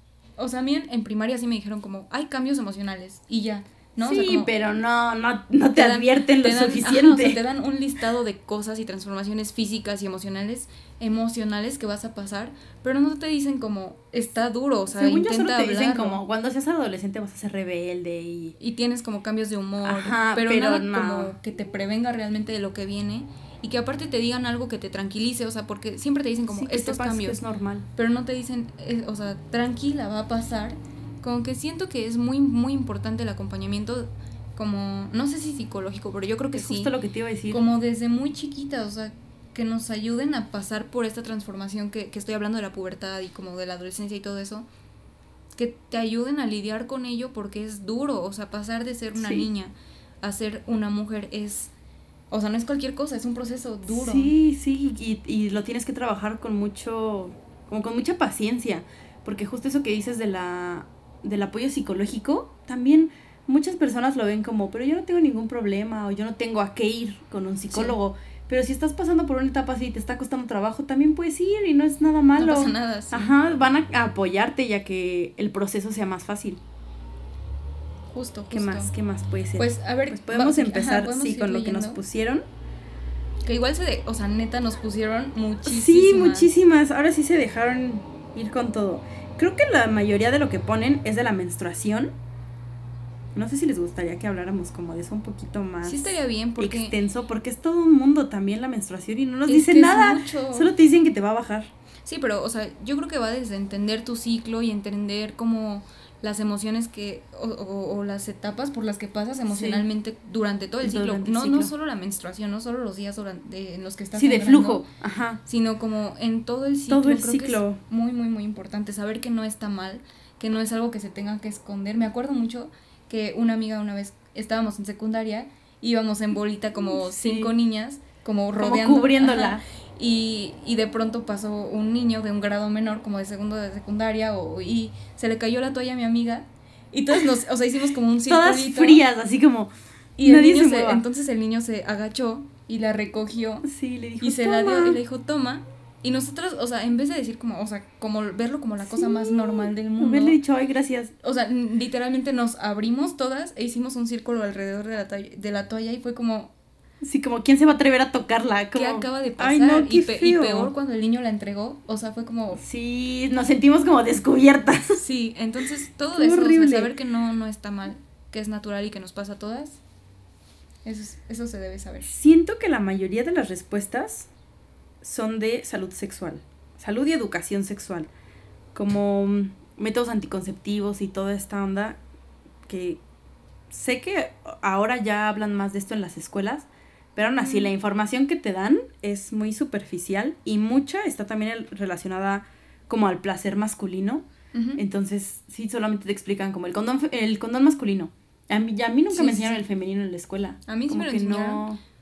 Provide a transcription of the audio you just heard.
O sea, a mí en primaria sí me dijeron como, hay cambios emocionales y ya. Sí, pero no, no, no te, advierten lo suficiente. te dan un listado de cosas y transformaciones físicas y emocionales, emocionales que vas a pasar, pero no te dicen como está duro, o sea, Según yo solo te dicen como cuando seas adolescente vas a ser rebelde y y tienes como cambios de humor, pero, nada como que te prevenga realmente de lo que viene y que aparte te digan algo que te tranquilice, o sea, porque siempre te dicen como estos cambios es normal, pero no te dicen, eh, o sea, tranquila, va a pasar como que siento que es muy, muy importante el acompañamiento como, no sé si psicológico, pero yo creo que es sí. justo lo que te iba a decir. Como desde muy chiquita, o sea, que nos ayuden a pasar por esta transformación que, que estoy hablando de la pubertad y como de la adolescencia y todo eso, que te ayuden a lidiar con ello porque es duro, o sea, pasar de ser una niña a ser una mujer es, o sea, no es cualquier cosa, es un proceso duro. Sí, sí, y, y lo tienes que trabajar con mucho, como con mucha paciencia, porque justo eso que dices de la del apoyo psicológico, también muchas personas lo ven como, pero yo no tengo ningún problema o yo no tengo a qué ir con un psicólogo. Pero si estás pasando por una etapa así y te está costando trabajo, también puedes ir y no es nada malo. No pasa nada. Ajá, van a apoyarte ya que el proceso sea más fácil. Justo, ¿Qué más? ¿Qué más puede ser? Pues a ver, pues podemos empezar sí con lo que nos pusieron. Que igual se de, o sea, neta nos pusieron muchísimas. Sí, muchísimas. Ahora sí se dejaron ir con todo. Creo que la mayoría de lo que ponen es de la menstruación. No sé si les gustaría que habláramos como de eso un poquito más. Sí estaría bien porque extenso porque es todo un mundo también la menstruación y no nos dicen nada. Solo te dicen que te va a bajar. Sí, pero o sea, yo creo que va desde entender tu ciclo y entender cómo las emociones que o, o, las etapas por las que pasas emocionalmente durante todo el ciclo. no, no solo la menstruación, no solo los días durante, en los que estás. Sí, de flujo, ajá. Sino como en todo el ciclo. Todo el ciclo. es muy, muy, muy importante saber que no está mal, que no es algo que se tenga que esconder. Me acuerdo mucho que una amiga una vez estábamos en secundaria, íbamos en bolita como cinco niñas, como rodeando. Como cubriéndola. Y, y, de pronto pasó un niño de un grado menor, como de segundo de secundaria, o, y se le cayó la toalla a mi amiga. Y todos nos, o sea, hicimos como un círculo. Todas frías, así como. Y el niño se, entonces el niño se agachó y la recogió. Sí, le dijo. Y se la dio y le dijo, toma. Y nosotros, o sea, en vez de decir como, o sea, como verlo como la cosa más normal del mundo. Haberle dicho, ay, gracias. O sea, literalmente nos abrimos todas e hicimos un círculo alrededor de la, de la toalla y fue como, Sí, como quién se va a atrever a tocarla. ¿Qué acaba de pasar? Ay, no, qué y, peor cuando el niño la entregó. O sea, fue como. Sí, nos sentimos como descubiertas. Sí, entonces todo eso, o saber que no, no está mal, que es natural y que nos pasa a todas, eso, eso se debe saber. Siento que la mayoría de las respuestas son de salud sexual, salud y educación sexual, como métodos anticonceptivos y toda esta onda que sé que ahora ya hablan más de esto en las escuelas, pero aún así, la información que te dan es muy superficial y mucha está también relacionada como al placer masculino. Entonces, sí, solamente te explican como el condón, el condón masculino. A mí, a mí nunca me enseñaron el femenino en la escuela. A mí sí me lo enseñaron.